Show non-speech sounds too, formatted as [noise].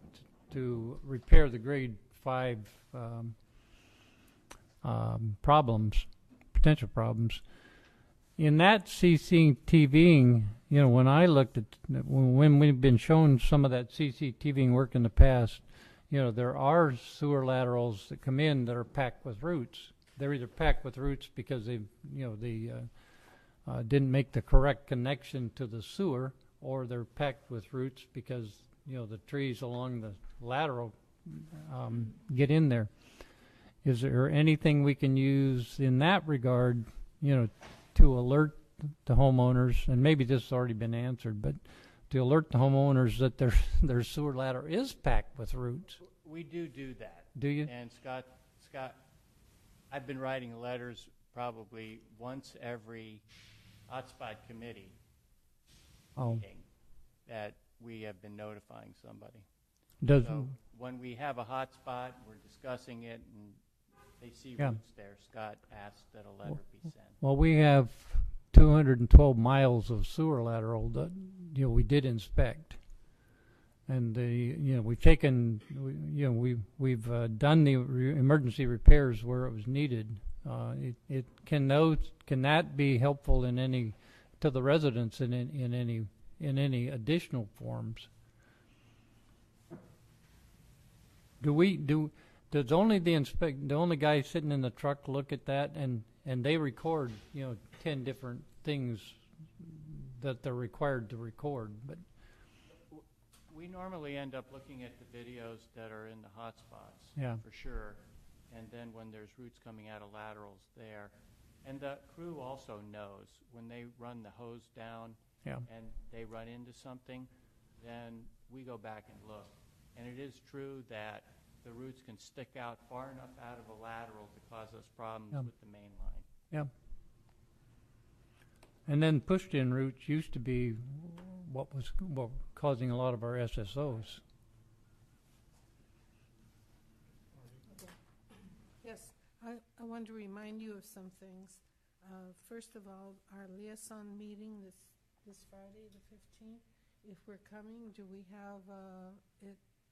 t- to repair the grade five um, um, problems, potential problems. In that CCTVing, you know, when I looked at, when when we've been shown some of that CCTVing work in the past, you know, there are sewer laterals that come in that are packed with roots. They're either packed with roots because they, you know, they uh, uh, didn't make the correct connection to the sewer, or they're packed with roots because, you know, the trees along the lateral um, get in there. Is there anything we can use in that regard, you know, to alert the homeowners, and maybe this has already been answered, but to alert the homeowners that their, [laughs] their sewer ladder is packed with roots? We do do that. Do you? And Scott, Scott, I've been writing letters probably once every hotspot committee Oh, meeting that we have been notifying somebody. does, So when we have a hotspot, we're discussing it and they see Yeah. roots there. Scott asked that a letter be sent. well, we have two hundred and twelve miles of sewer lateral that, you know, we did inspect. And the, you know, we've taken, we- you know, we, we've, uh, done the re- emergency repairs where it was needed. Uh, it, it, can those, can that be helpful in any, to the residents in, in, in any, in any additional forms? Do we, do, does only the inspect, the only guy sitting in the truck look at that and, and they record, you know, ten different things that they're required to record, but, We normally end up looking at the videos that are in the hotspots. yeah, for sure. And then when there's roots coming out of laterals there. And the crew also knows when they run the hose down yeah. and they run into something, then we go back and look. And it is true that the roots can stick out far enough out of a lateral to cause us problems Yeah. with the main line. And then pushed-in routes used to be what was, what causing a lot of our SSOs. Yes, I, I wanted to remind you of some things. Uh, First of all, our liaison meeting this, this Friday, the fifteenth, if we're coming, do we have, uh, it,